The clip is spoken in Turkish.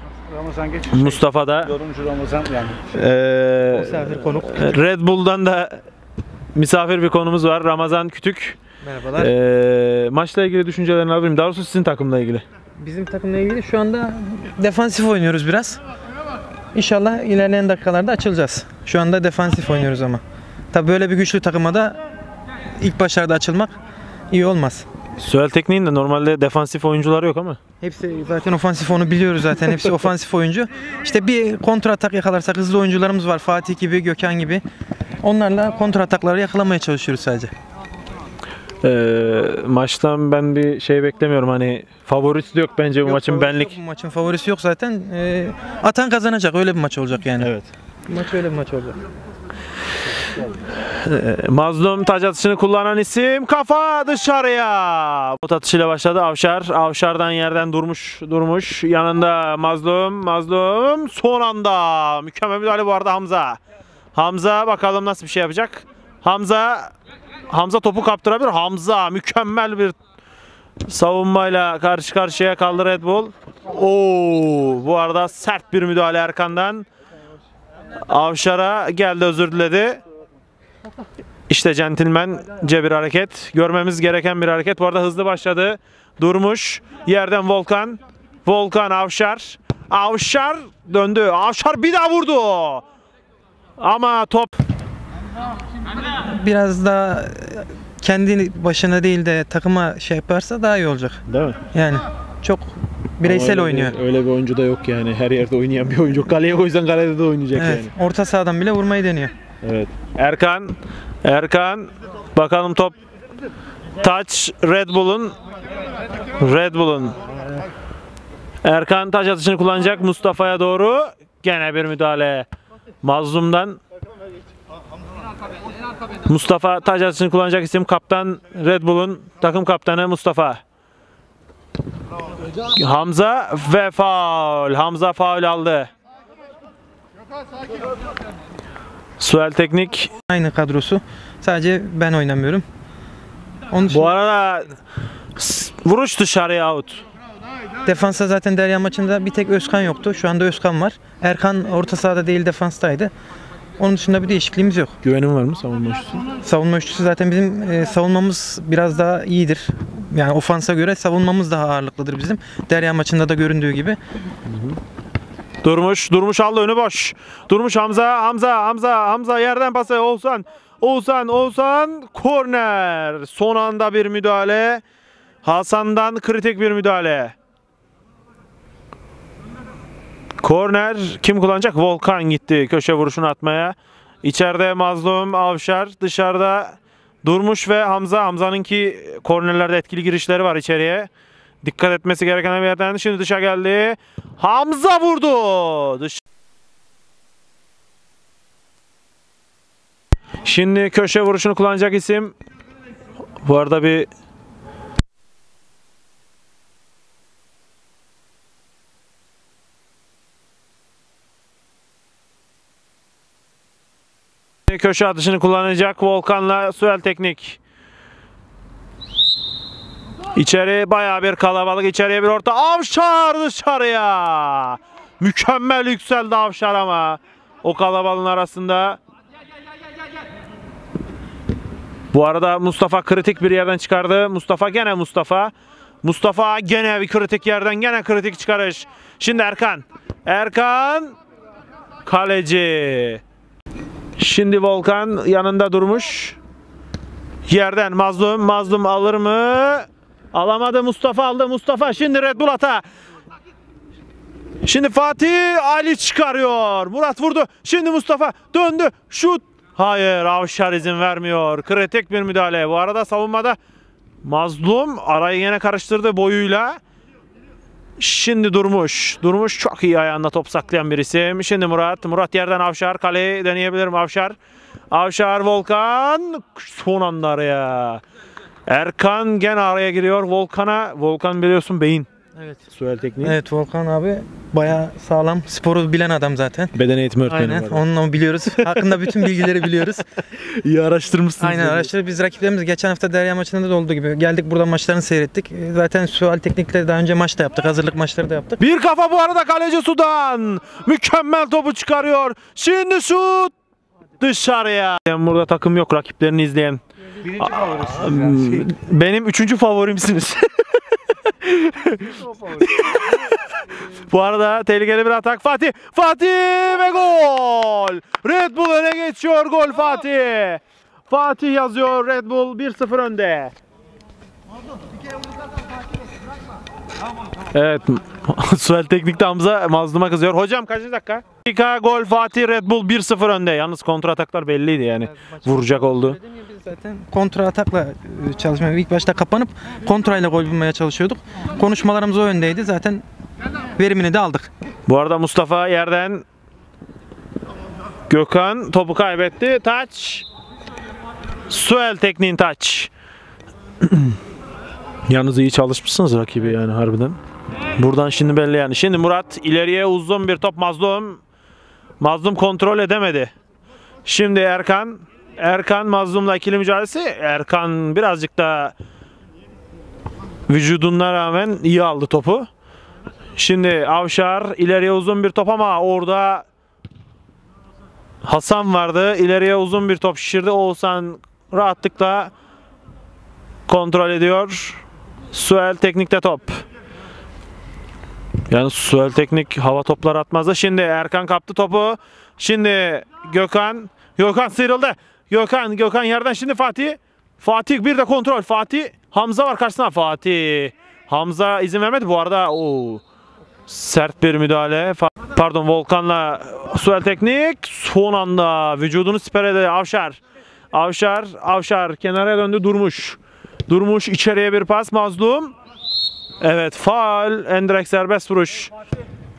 Ramazan geç. Mustafa'da. Yorumcu Ramazan yani. Ee, Misafir konuk. Red Bull'dan da misafir bir konumuz var. Ramazan Kütük. Merhabalar. Ee, maçla ilgili düşüncelerini alabilirim. Daha doğrusu sizin takımla ilgili. Bizim takımla ilgili şu anda defansif oynuyoruz biraz. İnşallah ilerleyen dakikalarda açılacağız. Şu anda defansif oynuyoruz ama. Tabii böyle bir güçlü takıma da ilk başlarda açılmak iyi olmaz. Suel Teknik'in de normalde defansif oyuncuları yok ama. Hepsi zaten ofansif onu biliyoruz zaten. Hepsi ofansif oyuncu. İşte bir kontra atak yakalarsak hızlı oyuncularımız var. Fatih gibi, Gökhan gibi. Onlarla kontra atakları yakalamaya çalışıyoruz sadece. Ee, maçtan ben bir şey beklemiyorum. Hani favorisi de yok bence bu Yok, maçın benlik. yok, Bu maçın favorisi yok zaten. Ee, atan kazanacak. Öyle bir maç olacak yani. Evet. Maç öyle bir maç olacak. Ee, Mazlum taç atışını kullanan isim kafa dışarıya. Pot atışıyla başladı Avşar. Avşar'dan yerden durmuş durmuş. Yanında Mazlum. Mazlum son anda. Mükemmel müdahale bu arada Hamza. Hamza bakalım nasıl bir şey yapacak. Hamza Hamza topu kaptırabilir. Hamza mükemmel bir savunmayla karşı karşıya kaldı Red Bull. Oo, bu arada sert bir müdahale Erkan'dan. Avşar'a geldi özür diledi. İşte centilmence bir hareket. Görmemiz gereken bir hareket. Bu arada hızlı başladı. Durmuş. Yerden Volkan. Volkan Avşar. Avşar döndü. Avşar bir daha vurdu. Ama top Biraz daha kendi başına değil de takıma şey yaparsa daha iyi olacak. Değil mi? Yani çok bireysel oynuyor. öyle bir oyuncu da yok yani. Her yerde oynayan bir oyuncu. Kaleye o yüzden kalede de oynayacak Evet, orta sahadan bile vurmayı deniyor. Evet. Erkan Erkan bakalım top. Taç Red Bull'un Red Bull'un. Erkan taç atışını kullanacak Mustafa'ya doğru. Gene bir müdahale. Mazlum'dan. Mustafa taç atışını kullanacak isim kaptan Red Bull'un takım kaptanı Mustafa. Hamza ve faul. Hamza faul aldı Suel Teknik Aynı kadrosu. Sadece ben oynamıyorum. Onun dışında Bu arada vuruş dışarıya out. defansa zaten Derya maçında bir tek Özkan yoktu. Şu anda Özkan var. Erkan orta sahada değil defanstaydı. Onun dışında bir değişikliğimiz yok. Güvenim var mı savunma üçlüsü? Savunma üçlüsü zaten bizim e, savunmamız biraz daha iyidir. Yani ofansa göre savunmamız daha ağırlıklıdır bizim. Derya maçında da göründüğü gibi. Durmuş, Durmuş aldı önü boş. Durmuş Hamza, Hamza, Hamza, Hamza yerden pası Oğuzhan. Oğuzhan, Oğuzhan korner. Son anda bir müdahale. Hasan'dan kritik bir müdahale. Korner kim kullanacak? Volkan gitti köşe vuruşunu atmaya. İçeride Mazlum, Avşar, dışarıda Durmuş ve Hamza. Hamza'nınki kornerlerde etkili girişleri var içeriye. Dikkat etmesi gereken bir yerden şimdi dışa geldi. Hamza vurdu. Dış Şimdi köşe vuruşunu kullanacak isim. Bu arada bir köşe atışını kullanacak Volkan'la Suel Teknik. İçeri bayağı bir kalabalık. içeriye bir orta. Avşar dışarıya. Mükemmel yükseldi Avşar ama. O kalabalığın arasında. Bu arada Mustafa kritik bir yerden çıkardı. Mustafa gene Mustafa. Mustafa gene bir kritik yerden gene kritik çıkarış. Şimdi Erkan. Erkan. Kaleci. Şimdi Volkan yanında durmuş. Yerden Mazlum. Mazlum alır mı? Alamadı Mustafa aldı Mustafa. Şimdi Red Bull ata. Şimdi Fatih Ali çıkarıyor. Murat vurdu. Şimdi Mustafa döndü. Şut. Hayır Avşar izin vermiyor. Kritik bir müdahale. Bu arada savunmada Mazlum arayı yine karıştırdı boyuyla. Şimdi Durmuş. Durmuş çok iyi ayağında top saklayan bir isim. Şimdi Murat. Murat yerden Avşar. Kaleyi deneyebilir mi Avşar? Avşar Volkan. Son anda araya. Erkan gene araya giriyor. Volkan'a. Volkan biliyorsun beyin. Evet. Suel tekniği. Evet Volkan abi bayağı sağlam. Sporu bilen adam zaten. Beden eğitimi öğretmeni Aynen. Onunla biliyoruz. Hakkında bütün bilgileri biliyoruz. İyi araştırmışsınız. Aynen araştırdık. Biz rakiplerimiz geçen hafta Derya maçında da olduğu gibi. Geldik burada maçlarını seyrettik. E, Zaten Sual Teknik'le daha önce maç da yaptık. Hazırlık maçları da yaptık. Bir kafa bu arada kaleci Sudan. Mükemmel topu çıkarıyor. Şimdi şut. Dışarıya. Burada takım yok rakiplerini izleyen. Birinci favorisi. Hmm, Benim üçüncü favorimsiniz. Bu arada tehlikeli bir atak Fatih. Fatih ve gol. Red Bull öne geçiyor gol Fatih. Fatih yazıyor Red Bull 1-0 önde. Evet. Suel Teknik'te Hamza Mazlum'a kızıyor. Hocam kaçıncı dakika? Dakika gol Fatih Red Bull 1-0 önde. Yalnız kontra ataklar belliydi yani. Vuracak oldu. Zaten kontra atakla e, çalışmaya ilk başta kapanıp kontrayla gol bulmaya çalışıyorduk. Konuşmalarımız o yöndeydi. Zaten verimini de aldık. Bu arada Mustafa yerden Gökhan topu kaybetti. Taç. Suel tekniğin taç. Yalnız iyi çalışmışsınız rakibi yani harbiden. Buradan şimdi belli yani. Şimdi Murat ileriye uzun bir top Mazlum. Mazlum kontrol edemedi. Şimdi Erkan. Erkan Mazlum'la ikili mücadelesi. Erkan birazcık da vücuduna rağmen iyi aldı topu. Şimdi Avşar ileriye uzun bir top ama orada Hasan vardı. İleriye uzun bir top şişirdi. Oğuzhan rahatlıkla kontrol ediyor. Suel teknikte top. Yani Suel teknik hava topları atmaz da şimdi Erkan kaptı topu. Şimdi Gökhan. Gökhan sıyrıldı. Gökhan, Gökhan yerden şimdi Fatih. Fatih bir de kontrol. Fatih. Hamza var karşısında. Fatih. Hamza izin vermedi bu arada. Oo. Sert bir müdahale. Pardon Volkan'la Suel Teknik son anda vücudunu siper edi. Avşar. Avşar, Avşar kenara döndü durmuş. Durmuş içeriye bir pas Mazlum. Evet faal Endirek serbest vuruş.